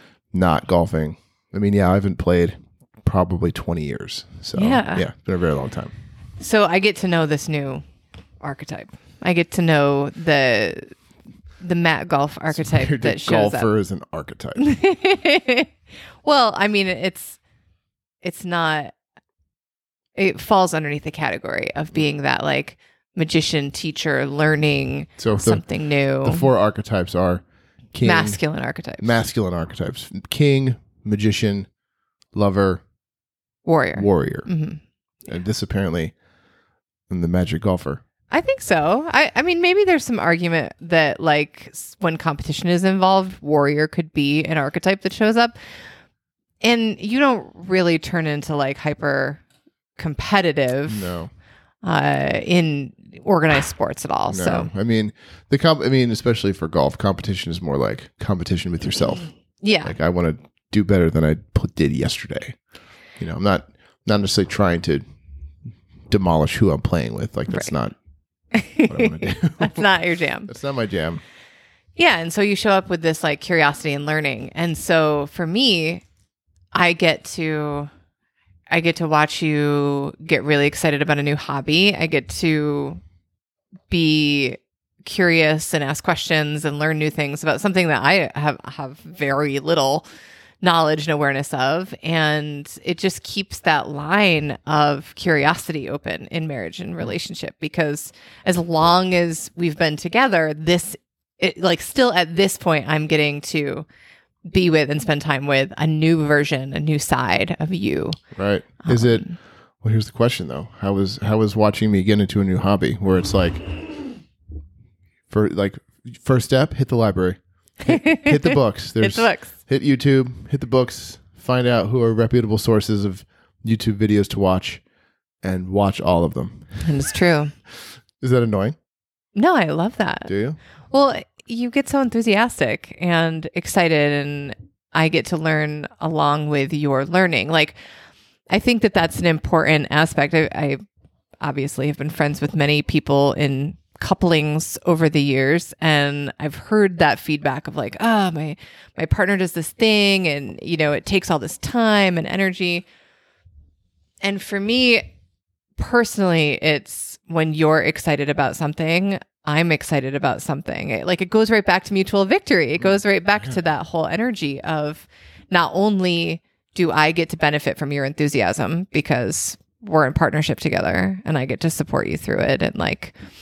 not golfing. I mean, yeah, I haven't played probably 20 years. So Yeah. yeah it's been a very long time. So I get to know this new archetype. I get to know the the Matt Golf archetype Weird that that shows golfer is an archetype. yeah, up. well, I mean, it's it's not. It falls underneath the category Mm. of being that like magician, teacher, learning So if the- something new, the four archetypes are king, masculine archetype, masculine archetypes king magician lover warrior. warrior Mhm. and this apparently and the magic golfer I think so. I, I mean, maybe there's some argument that, like, s- when competition is involved, warrior could be an archetype that shows up. And you don't really turn into, like, hyper competitive no uh, in organized sports at all. no So, i mean the comp i mean especially for golf competition is more like competition with yourself yeah. like i want to do better than i pl- did yesterday you know i'm not not necessarily trying to demolish who i'm playing with like that's not what i want to do That's not your jam. that's not my jam Yeah. And so you show up with this like curiosity and learning. And so for me, I get to I get to watch you get really excited about a new hobby. I get to be curious and ask questions and learn new things about something that I have have very little knowledge and awareness of and it just keeps that line of curiosity open in marriage and relationship because as long as we've been together this it, like still at this point i'm getting to be with and spend time with a new version a new side of you Right. Is it well here's the question though. How is how is watching me get into a new hobby where it's like for like first step, hit the library. Hit, hit the books. There's the books. hit YouTube, hit the books, find out who are reputable sources of YouTube videos to watch and watch all of them. and it's true Is that annoying? no i love that Do you? well you get so enthusiastic and excited and i get to learn along with your learning like i think that that's an important aspect i, I obviously have been friends with many people in couplings over the years and I've heard that feedback of like, ah, my my partner does this thing and you know, it takes all this time and energy. And for me personally, it's when you're excited about something, I'm excited about something. It, like it goes right back to mutual victory. It goes right back to that whole energy of not only do I get to benefit from your enthusiasm because we're in partnership together and I get to support you through it and like